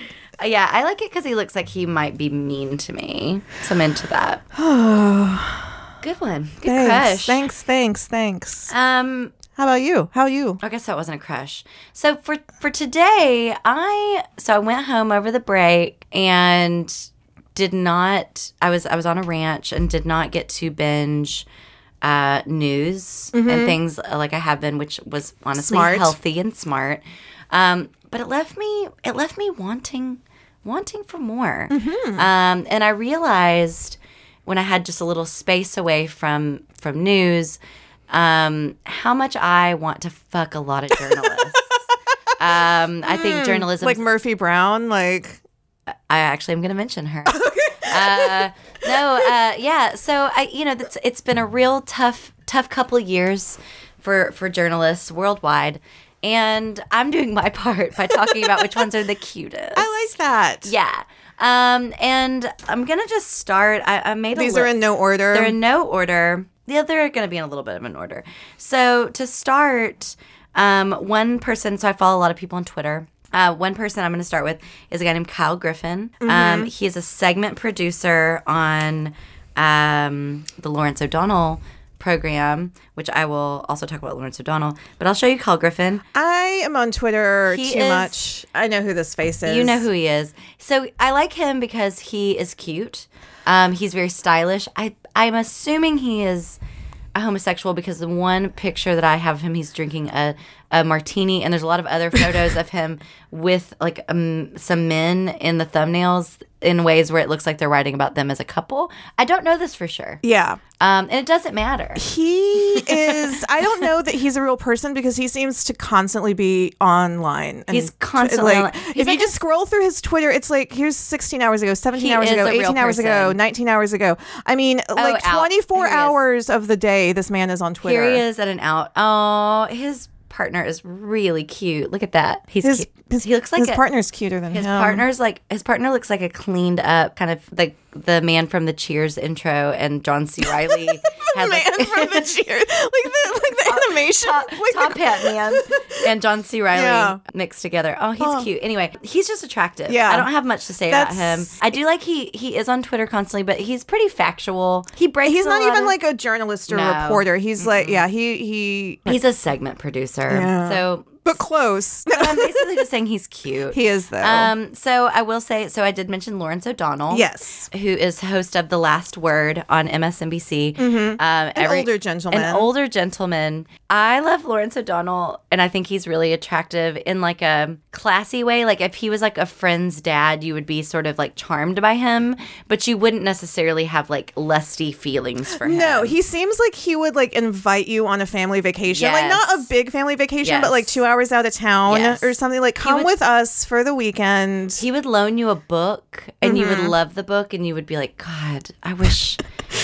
Yeah, I like it because he looks like he might be mean to me. So I'm into that. Good one. Good thanks, crush. thanks, thanks, thanks. Um, How about you? How are you? I guess that wasn't a crush. So for for today, I so I went home over the break and did not. I was I was on a ranch and did not get to binge uh, news and things like I have been, which was honestly Smart. healthy and smart. Um, but it left me it left me wanting wanting for more. Um, and I realized when I had just a little space away from from news, um, how much I want to fuck a lot of journalists. um, I think journalism. Like Murphy Brown, like I actually am going to mention her. uh, no, uh, yeah. So I, you know, that's, it's been a real tough, tough couple of years for for journalists worldwide, and I'm doing my part by talking about which ones are the cutest. I like that. Yeah. Um, and I'm gonna just start. I, I made a These are li- in no order. they're in no order. Yeah, they're going to be in a little bit of an order. So to start, um, one person. So I follow a lot of people on Twitter. Uh, one person I'm going to start with is a guy named Kyle Griffin. Um, he is a segment producer on um, the Lawrence O'Donnell program, which I will also talk about Lawrence O'Donnell. But I'll show you Kyle Griffin. I am on Twitter He too is- much. I know who this face is. You know who he is. So I like him because he is cute. Um, he's very stylish. I I'm assuming he is a homosexual because the one picture that I have of him, he's drinking a, a martini, and there's a lot of other photos of him with like um, some men in the thumbnails in ways where it looks like they're writing about them as a couple. I don't know this for sure, Yeah. um, and it doesn't matter. He is. I don't know that he's a real person because he seems to constantly be online. and He's tw- constantly like, online. He's if like you just scroll through his Twitter, it's like here's 16 hours ago, 17 He hours is ago, a real 18 hours ago, person. Oh, 19 hours ago. I mean, like out. 24 Here he is. hours of the day, this man is on Twitter. Here he is at an out. Oh, his partner is really cute. Look at that. He's His, cute. his, he looks like his a, partner's cuter than His him. partner's like his partner looks like a cleaned up kind of like the man from the Cheers intro and John C. Riley had man like Uh, from the cheer, like the like the animation, like top the- hat man and John C. Riley Yeah. mixed together. Oh, he's cute. Anyway, he's just attractive. Yeah. I don't have much to say about him. That's- I do like he he is on Twitter constantly, but he's pretty factual. He breaks. He's a not lot even of- like a journalist or No. reporter. He's like, yeah, he he, he's a segment producer. Yeah. So but close. I'm basically just saying he's cute. he is though. Um, so I will say, so I did mention Lawrence O'Donnell. Yes. Who is host of The Last Word on MSNBC. Um, every- Mm-hmm. older gentleman. An older gentleman. I love Lawrence O'Donnell, and I think he's really attractive in like a classy way. Like if he was like a friend's dad, you would be sort of like charmed by him, but you wouldn't necessarily have like lusty feelings for him. No, he seems like he would like invite you on a family vacation, like not a Yes. big family vacation, but like Yes. two hours out of town Yes. or something. Like, come would- with us for the weekend. He Mm-hmm. would loan you a book and you would love the book and you would be like, God, I wish